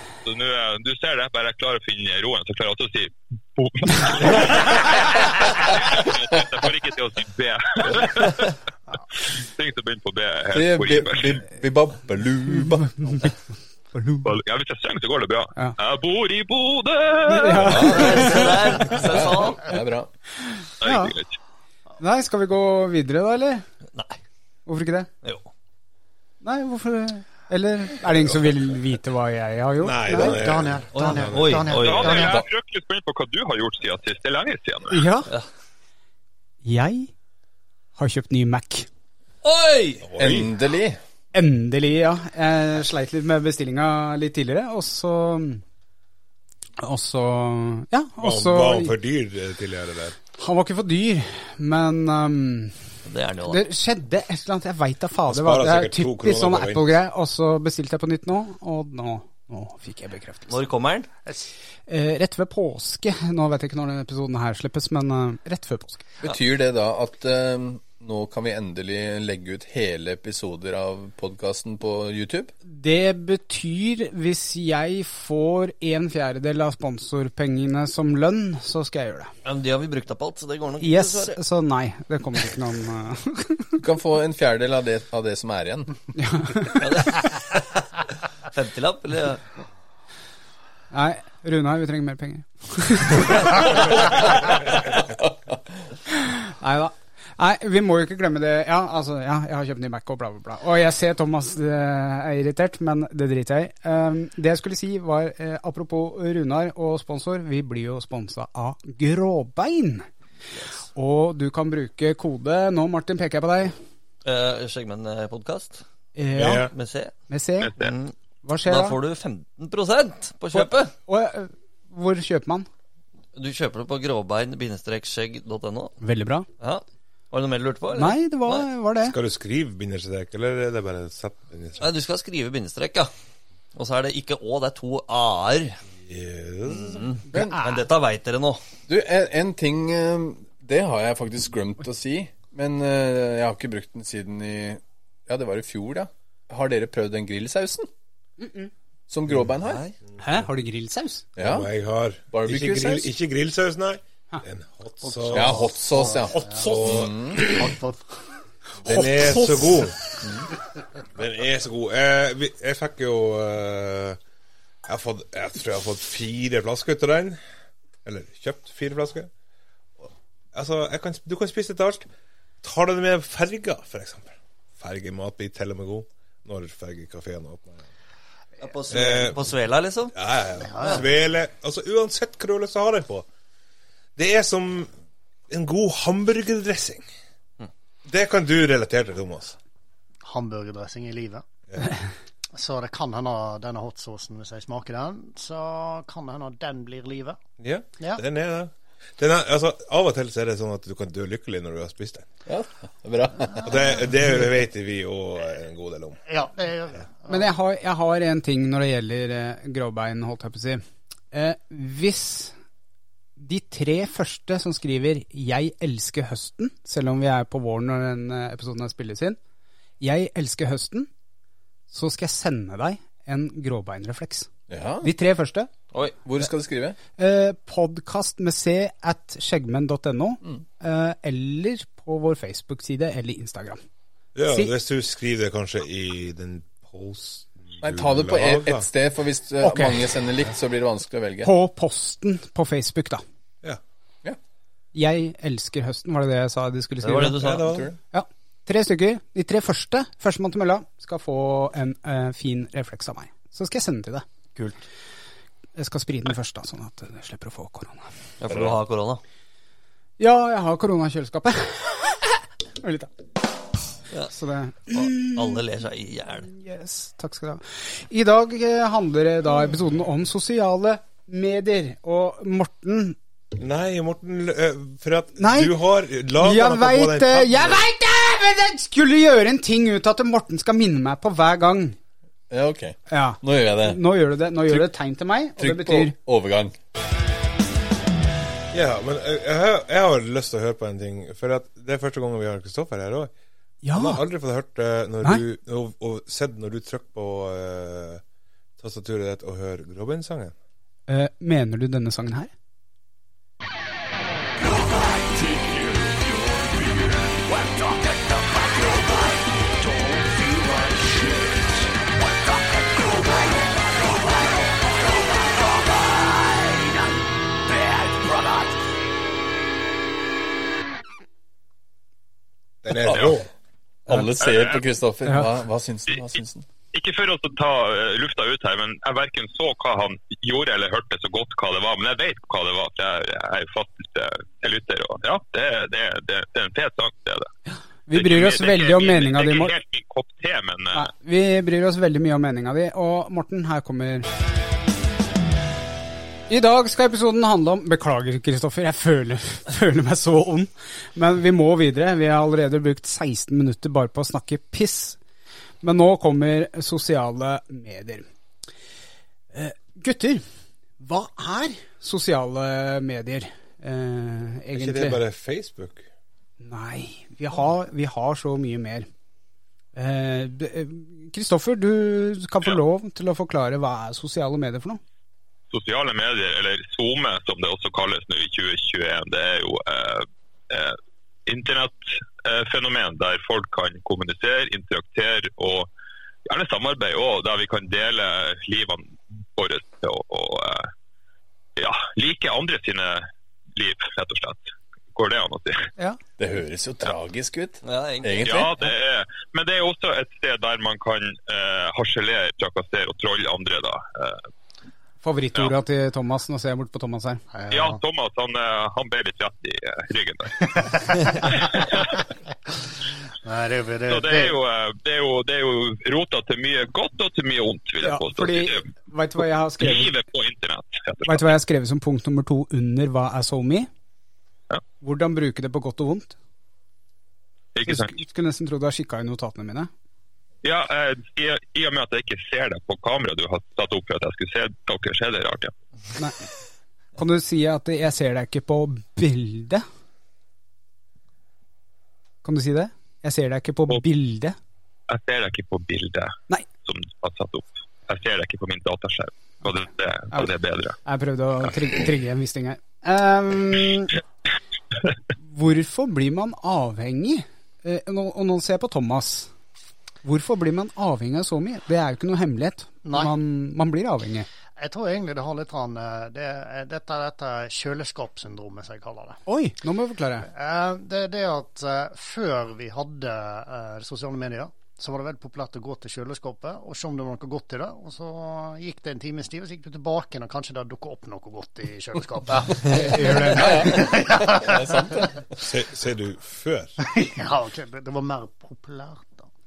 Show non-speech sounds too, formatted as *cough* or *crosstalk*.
så nå, du ser det, bare jeg klarer å finne roen, så klarer jeg også å si bom. *laughs* Jeg får ikke til å si B. Ting som begynner på B, er helt bi- bibabbaluba. *laughs* Ja, hvis jeg synger, så går det bra. Ja. Jeg bor i Bodø! Se der. Se sånn. Det er bra. Nei, ikke. Nei, skal vi gå videre da, eller? Nei. Hvorfor ikke det? Jo. Nei, hvorfor Eller er det ingen som vil vite hva jeg har gjort? Nei, er Daniel, Daniel, Oi, Daniel, oi, oi. Daniel, jeg er fryktelig spent på hva du har gjort siden sist. Det er lenge siden. nå. Ja. Ja. Jeg har kjøpt ny Mac. Oi! Endelig. Endelig, ja. Jeg sleit litt med bestillinga litt tidligere, og så Og så Ja, og Var så var han for dyr eh, tidligere der? Han var ikke for dyr, men um, Det er noe... det skjedde et eller annet Jeg veit da fader hva. Det er typisk sånn. Apple-greie. Og så bestilte jeg på nytt nå, og nå, nå fikk jeg bekreftelse. Når kommer den? Eh, rett ved påske. Nå vet jeg ikke når denne episoden her slippes, men uh, rett før påske. Betyr det da at eh, nå kan vi endelig legge ut hele episoder av podkasten på YouTube? Det betyr hvis jeg får en fjerdedel av sponsorpengene som lønn, så skal jeg gjøre det. Men de har vi brukt opp alt, så det går nok Yes, ikke. så nei. Det kommer ikke noen eh, *laughs* Du kan få en fjerdedel av det, av det som er igjen. 50-lapp, *laughs* eller? Nei, Runar, vi trenger mer penger. *laughs* Nei da. Nei, vi må jo ikke glemme det. Ja, altså, ja, jeg har kjøpt ny Mac og bla, bla, bla. Og jeg ser Thomas eh, er irritert, men det driter jeg i. Um, det jeg skulle si var, eh, apropos Runar og sponsor, vi blir jo sponsa av Gråbein. Og du kan bruke kode Nå, Martin, peker jeg på deg. Uh, Skjeggmenn-podkast Eh, Ja, Ja. med C. med C. Mm. Hva skjer Da da? får du 15% på kjøpet. Og, eh, hvor kjøper man? Du kjøper det på gråbein-skjegg.no. Veldig bra. Ja. Var det noe mer du lurte på? eller? Nei, det var, var det. Skal du skrive bindestrek, eller er det bare sett bindestrek? Nei, du skal skrive bindestrek, ja. Og så er det ikke Å, det er to A-er. Yes. Men Men dette veit dere nå. du, en, en ting eh, Det har jeg faktisk glemt å si. Men eh, jeg har ikke brukt den siden i Ja, det var i fjor, da. Har dere prøvd den grillsausen? Mm -mm. Som gråbein har? Hæ, har du grillsaus? Ja. Og jeg har Barbecue ikke, grill, ikke grillsaus, nei. En hot sauce. Ja, hot sauce, ja. Den er så god. Den er så god. Jeg, jeg fikk jo eh, jeg, har fått, jeg tror jeg har fått fire flasker ut av den. Eller kjøpt fire flasker. Altså, jeg kan, du kan spise til alt. Tar du det med ferga, eksempel. Fergemat blir til og med god når fergekafeen åpner. Ja, på, Sve Eh, på Svela, liksom? Ja, ja, ja. Svele Altså, uansett hva du har lyst til å ha den på. Det er som en god hamburgerdressing. Det kan du relatere til, Thomas. Hamburgerdressing i livet. Så det kan hende denne hotsausen, hvis jeg smaker den, så kan det hende den blir livet. Ja, Ja. den er det. Den er, altså, av og til så er det sånn at du kan dø lykkelig når du har spist den. ja bra. Det, det vet vi òg en god del om. Ja, det er Men jeg har, jeg har en ting når det gjelder eh, gråbein, holdt jeg på å si. Eh, hvis de tre første som skriver 'Jeg elsker høsten', selv om vi er på våren når den eh, episoden her spilles inn 'Jeg elsker høsten', så skal jeg sende deg en gråbeinrefleks. Ja. De tre første. Oi. Hvor skal du skrive? Eh, Podkast med c at skjeggmenn.no, eh, eller på vår Facebook-side eller Instagram. Ja, Si- Hvis du skriver det kanskje i den posten Nei, ta det på ett et sted, for hvis okay. Mange sender likt, så blir det vanskelig å velge. På posten på Facebook, da. Jeg elsker høsten, var det det jeg sa de skulle Det var skrive? det du sa. Ja, det var det. Ja. Tre stykker. De tre første, førstemann til mølla, skal få en uh, fin refleks av meg. Så skal jeg sende til deg. Kult. Jeg skal sprite den først, da, sånn at du slipper å få korona. Ja, for du har korona. Ja, jeg har korona i kjøleskapet. *laughs* Litt, da. Ja. Så det Og alle ler seg i hjel. Yes, takk skal du ha. I dag eh, handler da episoden om sosiale medier. Og Morten Nei, Morten, for at Nei. du har laga Jeg noe på veit den det! Jeg veit det! Men jeg skulle gjøre en ting ut av at Morten skal minne meg på hver gang. Ja, ok. Ja. Nå gjør jeg det. Nå gjør du det. Nå gjør du et tegn til meg, og det Trykk på overgang. Ja, men jeg, har- jeg har lyst til å høre på en ting. For at det er første gangen vi har Kristoffer her òg. Ja. Han har aldri fått hørt det når Nei. du, og, og sett når du trykker på uh, tastaturet ditt og hører Robin-sangen. Uh, mener du denne sangen her? Den er rå. Alle ser på Kristoffer. Hva, hva syns han? Hva syns han? Ikke for å ta eh, lufta ut her, men jeg verken så hva han gjorde eller hørte så godt hva det var. Men jeg vet hva det var, for jeg, jeg er fast eh, lytter. Og ja, det, det, det, det er en fet sang. det er det. Vi bryr oss veldig om meninga di, Morten. vi bryr oss veldig mye om meninga di. Og Morten, her kommer I dag skal episoden handle om Beklager, Kristoffer, jeg føler, *laughs* føler meg så ond. Men vi må videre. Vi har allerede brukt 16 minutter bare på å snakke piss. Men nå kommer sosiale medier. Eh, gutter, hva er sosiale medier eh, Er ikke det bare Facebook? Nei, vi har, vi har så mye mer. Kristoffer, eh, Kristoffer, du kan få Ja. lov til å forklare hva er sosiale medier for noe? Sosiale medier, eller SoMe som det også kalles nå i 2021, det er jo eh, eh, internettfenomen der folk kan kommunisere, interaktere og gjerne samarbeide òg, der vi kan dele livene våre og, og eh, ja, like andre sine liv, rett og slett. Går det an å si? Ja. Det høres jo tragisk ut, Ja, egentlig. egentlig. Ja, det er, men det er også et sted der man kan eh, harselere, trakassere og trolle andre. da. Eh, Favorittorda til Thomas. Nå ser jeg bort på Thomas her. ja, Thomas han, eh, han ble litt rett i eh, ryggen der. *laughs* Nei, det, det, Så det er jo, eh, det er jo, det er jo rota til mye godt og til mye ondt, vil jeg Ja, påstå. fordi, vet du hva jeg har skrevet? Livet på internett, Vet du hva jeg har skrevet som punkt nummer to under hva er SoMe? Ja. Hvordan bruke det på godt og vondt? Ikke sant? sk- skulle nesten tro du har kikka i notatene mine. Ja, eh, i, I og med at jeg ikke ser deg på kamera du har satt opp for at jeg skulle se dere, så er det rart, ja. Nei. Kan du si at jeg ser deg ikke på bildet? Kan du si det? Jeg ser deg ikke på På- bildet. Jeg ser deg ikke på bildet Nei. som du har satt opp. Jeg ser deg ikke på min dataskjerm. Og det, det, og det bedre. Jeg prøvde å trygge, trigge en viss ting her. Um, *laughs* hvorfor blir man avhengig? Eh, og nå ser jeg på Thomas. Hvorfor blir man avhengig av så mye? Det er jo ikke noe hemmelighet. Man, man blir avhengig. Jeg tror egentlig det har litt grann, eh, det, Dette er dette kjøleskapssyndromet, som jeg kaller det. Oi, nå må du forklare. Eh, Det er det at eh, før vi hadde sosiale medier, så var det veldig populært å gå til kjøleskapet og se om det var noe godt i det. Og så gikk det en times tid, og så gikk du tilbake igjen, og kanskje det dukka opp noe godt i kjøleskapet. Gjør det? *laughs* Det er sant, det. Se, ser du før? *laughs* ja, okay. det, det var mer populært,